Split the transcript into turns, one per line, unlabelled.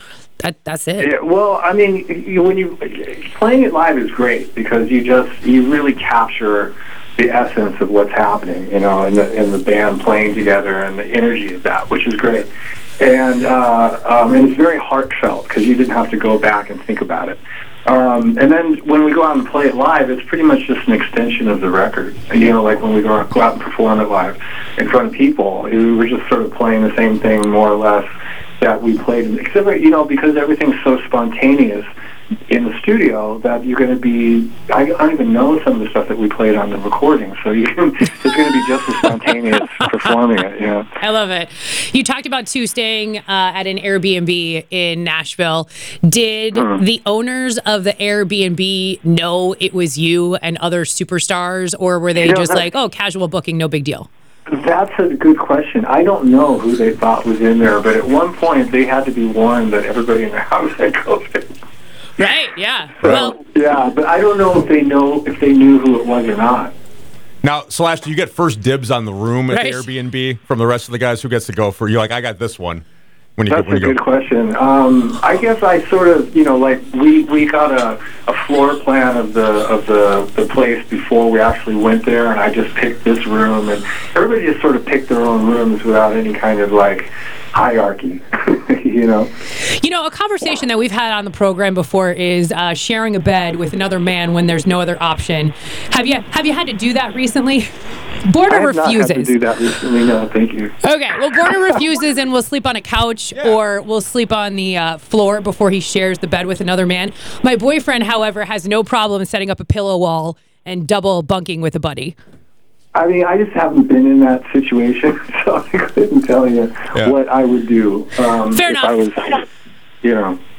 that, that's it.
Yeah, well, I mean, you, when you playing it live is great because you just you really capture the essence of what's happening, you know, and the, and the band playing together and the energy of that, which is great. And uh, um, and it's very heartfelt because you didn't have to go back and think about it. Um, and then when we go out and play it live, it's pretty much just an extension of the record. You know, like when we go out, go out and perform it live in front of people, we were just sort of playing the same thing more or less that we played. Except for, you know, because everything's so spontaneous in the studio that you're going to be. I, I don't even know some of the stuff that we played on the recording, so you can, it's going to be just as spontaneous performing it. You know.
I love it. You talked about too staying uh, at an Airbnb in Nashville. Did
Mm-hmm.
the owners of the Airbnb know it was you and other superstars, or were they
You know,
just
that-
like, "Oh, casual booking, no big deal"?
That's a good question. I don't know who they thought was in there, but at one point they had to be warned that everybody in the house had COVID.
Right? Yeah. Well,
yeah, but I don't know if they know if they knew who it was or not.
Now, Slash, do you get first dibs on the room at
Right.
the Airbnb from the rest of the guys? Who gets to go for? You're like, I got this one. When you
That's
go, when
a
you
good
go.
question. Um, I guess I sort of, you know, like we, we got a, a floor plan of the of the, the place before we actually went there, and I just picked this room, and everybody just sort of picked their own rooms without any kind of like hierarchy, you know.
you know, a conversation that we've had on the program before is uh, sharing a bed with another man when there's no other option. Have you have you had to do that recently? Border
I have not had
refuses.
to do that recently. No, thank you.
Okay, well, Border refuses and will sleep on a couch or will sleep on the uh, floor before he shares the bed with another man. My boyfriend, however, has no problem setting up a pillow wall and double bunking with a buddy.
I mean, I just haven't been in that situation, so I couldn't tell you
Yeah.
what I would do um,
Fair
if
enough.
I was, you know.